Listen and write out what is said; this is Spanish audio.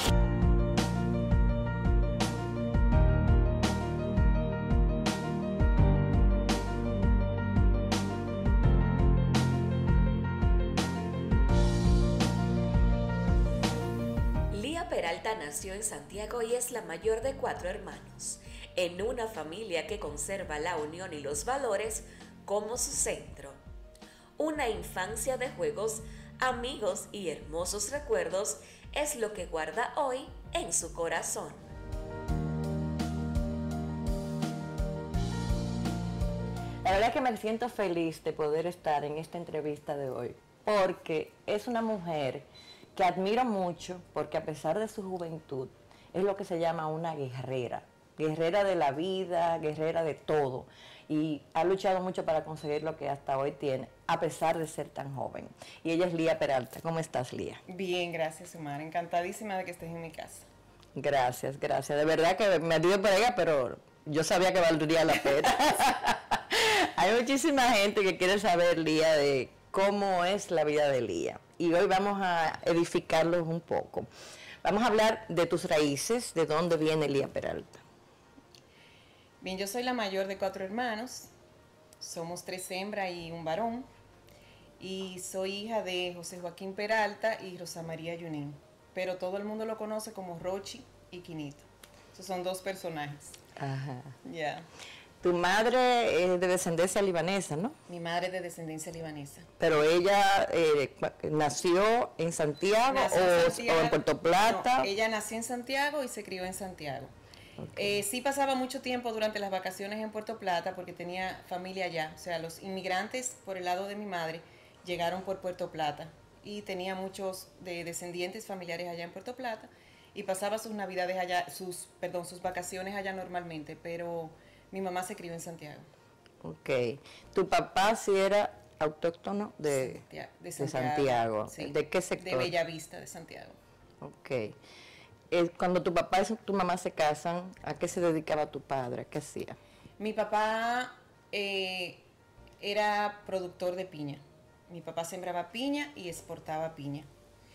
Nació en Santiago y es la mayor de cuatro hermanos, en una familia que conserva la unión y los valores como su centro. Una infancia de juegos, amigos y hermosos recuerdos es lo que guarda hoy en su corazón. La verdad es que me siento feliz de poder estar en esta entrevista de hoy, porque es una mujer que admiro mucho porque a pesar de su juventud es lo que se llama una guerrera, guerrera de la vida, guerrera de todo y ha luchado mucho para conseguir lo que hasta hoy tiene, a pesar de ser tan joven. Y ella es Lía Peralta. ¿Cómo estás, Lía? Bien, gracias, Omar. Encantadísima de que estés en mi casa. Gracias, gracias. De verdad que me dio por ella, pero yo sabía que valdría la pena. Hay muchísima gente que quiere saber, Lía, de cómo es la vida de Lía. Y hoy vamos a edificarlos un poco. Vamos a hablar de tus raíces, de dónde viene Lía Peralta. Bien, yo soy la mayor de cuatro hermanos. Somos tres hembras y un varón. Y soy hija de José Joaquín Peralta y Rosa María Yunín. Pero todo el mundo lo conoce como Rochi y Quinito. Esos son dos personajes. Ajá. Ya. Tu madre es de descendencia libanesa, ¿no? Mi madre es de descendencia libanesa. Pero ella eh, nació en Santiago, o, en Puerto Plata. ella nació en Santiago y se crió en Santiago. Eh, sí pasaba mucho tiempo durante las vacaciones en Puerto Plata porque tenía familia allá. O sea, los inmigrantes por el lado de mi madre llegaron por Puerto Plata y tenía muchos de descendientes familiares allá en Puerto Plata y pasaba sus navidades allá, sus, perdón, sus vacaciones allá normalmente, pero mi mamá se crió en Santiago. Ok. ¿Tu papá sí era autóctono de, de Santiago? ¿De qué sector? De Bellavista, de Santiago. Ok. Eh, cuando tu papá y tu mamá se casan, ¿a qué se dedicaba tu padre? ¿Qué hacía? Mi papá eh, era productor de piña. Mi papá sembraba piña y exportaba piña.